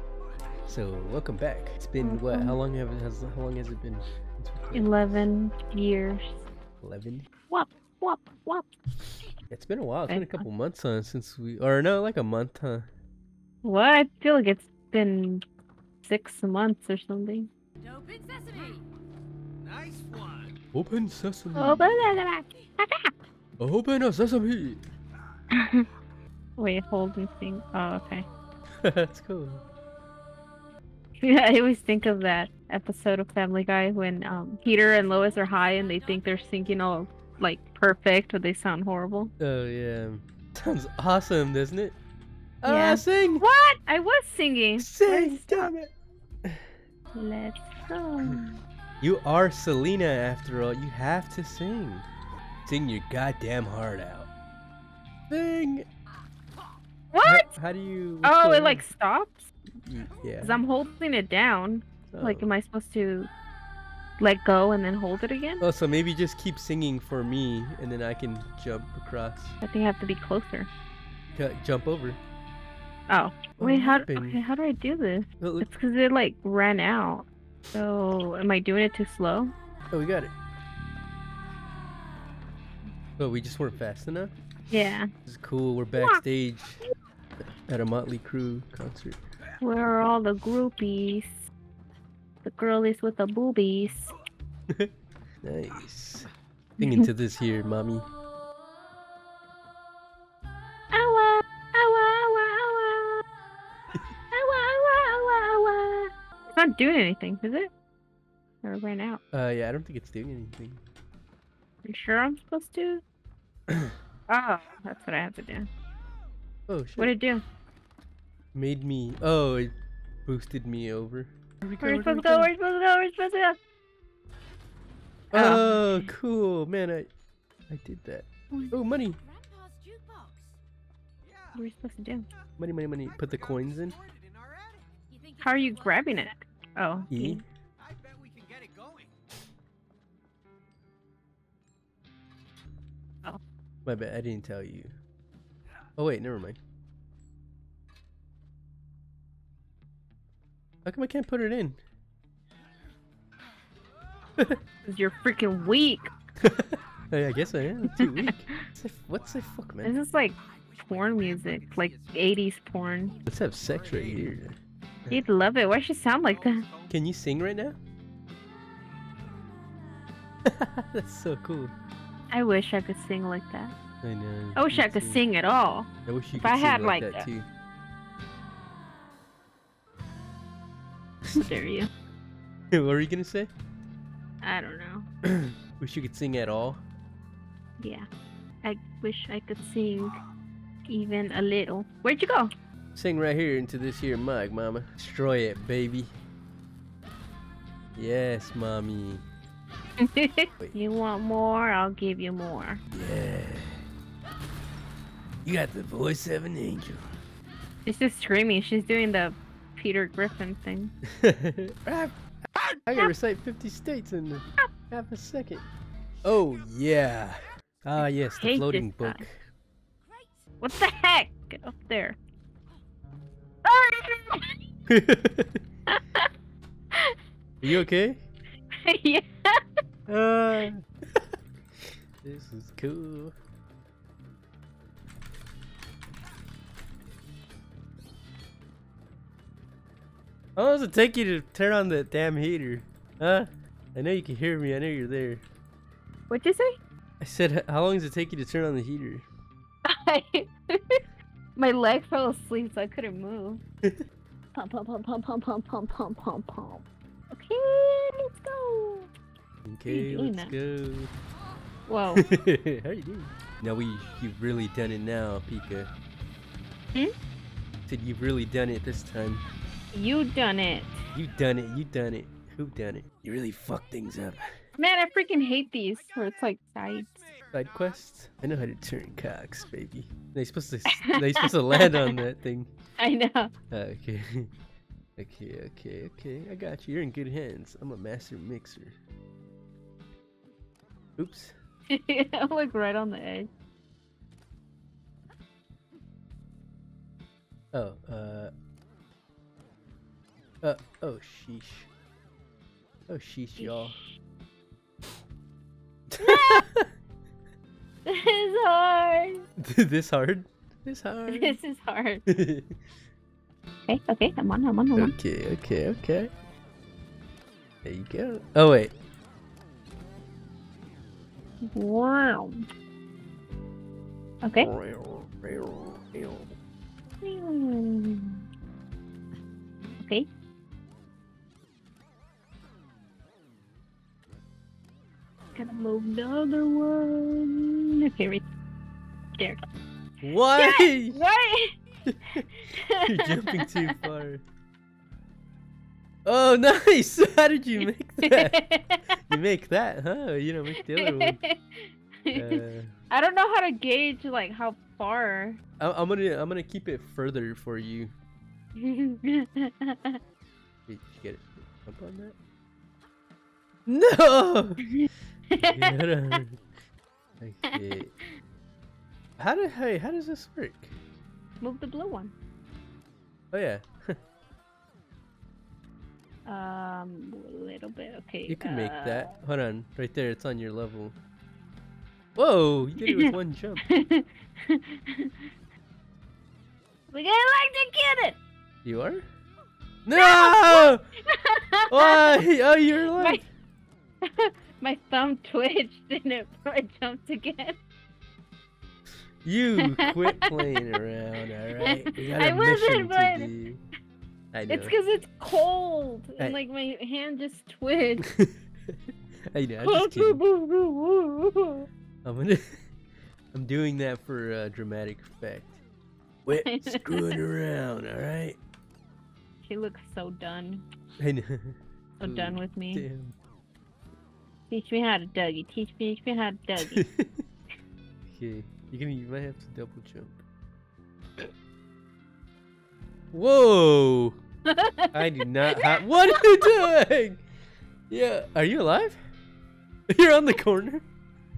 so welcome back. It's been what? How long have it has how long has it been? since? Eleven years. Eleven. Whop, whop, whop. It's been a while. It's been a couple months huh, since we or no, like a month, huh? What? I feel like it's been six months or something. Open sesame. Nice one. Open sesame. Oh, blah, blah, blah, Open a sesame. Wait, hold and sing. Oh, okay. That's cool. Yeah, I always think of that episode of Family Guy when um, Peter and Lois are high and they think they're singing all like perfect, but they sound horrible. Oh yeah. Sounds awesome, doesn't it? Yeah. Ah, sing. What? I was singing. Sing. Damn it. Let's go. You are Selena after all. You have to sing. Sing your goddamn heart out. Sing. What? How, how do you? Oh, it like stops? Yeah. Because I'm holding it down. Like, am I supposed to let go and then hold it again? Oh, so maybe just keep singing for me, and then I can jump across, I think I have to be closer. Ju- jump over. Oh, wait, how, okay, how do I do this? It's because it like ran out. So, am I doing it too slow? oh, we got it. Oh, we just weren't fast enough. Yeah. This is cool. We're backstage at a Motley Crue concert. Where are all the groupies? The girlies with the boobies. Nice. Sing into this here, mommy. Awa, awa, awa, awa. Awa, awa, awa, awa. It's not doing anything, is it? Or it ran out. Uh, yeah, I don't think it's doing anything. You sure I'm supposed to? oh, that's what I have to do. Oh shit. What did it do? Made me. Oh, it boosted me over. Where we Where are we where supposed to go? Where are we supposed to go? Where are we supposed to go? Oh, oh, cool, man! I, I did that. Oh, money, Grandpa's. What are we supposed to do? money, money, money. Put the coins in. Put it in our attic. You think How are you grabbing it? Oh. E. E. My bad. I didn't tell you. Oh wait, never mind. How come I can't put it in? You're freaking weak. Hey, I guess I am too weak. What's the, what's the fuck, man? This is like porn music, like 80s porn. Let's have sex right here. You'd love it. Why does she sound like that? Can you sing right now? That's so cool. I wish I could sing like that. I know. I wish I could too. sing at all. I wish you if could I sing had, like, like, that too. How dare you? what were you gonna say? I don't know. wish you could sing at all. Yeah. I wish I could sing even a little. Where'd you go? Sing right here into this here mic, mama. Destroy it, baby. Yes, mommy. you want more? I'll give you more. Yeah. You got the voice of an angel. She's just screaming. She's doing the Peter Griffin thing. I I can recite 50 states in half a second. Oh, yeah. Ah, yes, the floating book. guy. What the heck? Get up there. Are you okay? yeah. Uh, this is cool. How long does it take you to turn on the damn heater? Huh? I know you can hear me. I know you're there. What'd you say? I said, how long does it take you to turn on the heater? My leg fell asleep, so I couldn't move. pump, pump, pump, pump, pump, pump, pump, pump, pump, pump. Okay, let's go. Okay, doing let's that? go. Whoa. How you doing? Now we, you've really done it now, Pika. Hmm? Said you've really done it this time. you done it. You done it. You done it. Who done it? You really fucked things up. Man, I freaking hate these where it's like sides. Side quests. I know how to turn cocks, baby. They supposed to. They supposed to land on that thing. I know. Okay. Okay. Okay. Okay. I got you. You're in good hands. I'm a master mixer. Oops. I'm like right on the edge. Oh, uh. Uh, oh, sheesh. Oh, sheesh, y'all. This is hard. this hard? This hard? This is hard. okay, Okay, okay, I'm on, I'm on, I'm on. Okay, okay, okay. There you go. Oh, wait. Wow. Okay. Okay. Gonna move the other one. Okay, right there. Why? What? You're jumping too far. Oh, nice! How did you make that? you make that, huh? You don't make the other one. Uh, I don't know how to gauge like how far. I- I'm gonna I'm gonna keep it further for you. Wait, did you get it? Jump on that? No! Okay. How do hey, how does this work? Move the blue one. Oh yeah, Um, a little bit. Okay. you can make uh, that. Hold on, right there. It's on your level. Whoa! You did it with one jump. we gotta get it. You are? No! Why? Oh, you're My, alive. my thumb twitched and it I jumped again. You quit playing around, alright? We got a I wasn't mission to do. I know. It's because it's cold Hey. and like my hand just twitched. I know, I'm just kidding. I'm gonna. I'm doing that for uh, dramatic effect. Quit screwing around, alright? she looks so done. I know. So Ooh, done with me. Damn. Teach me how to Dougie. Teach me, teach me how to Dougie. okay, you're gonna. You might have to double jump. Whoa! I do not have. What are you doing? Yeah, are you alive? You're on the corner.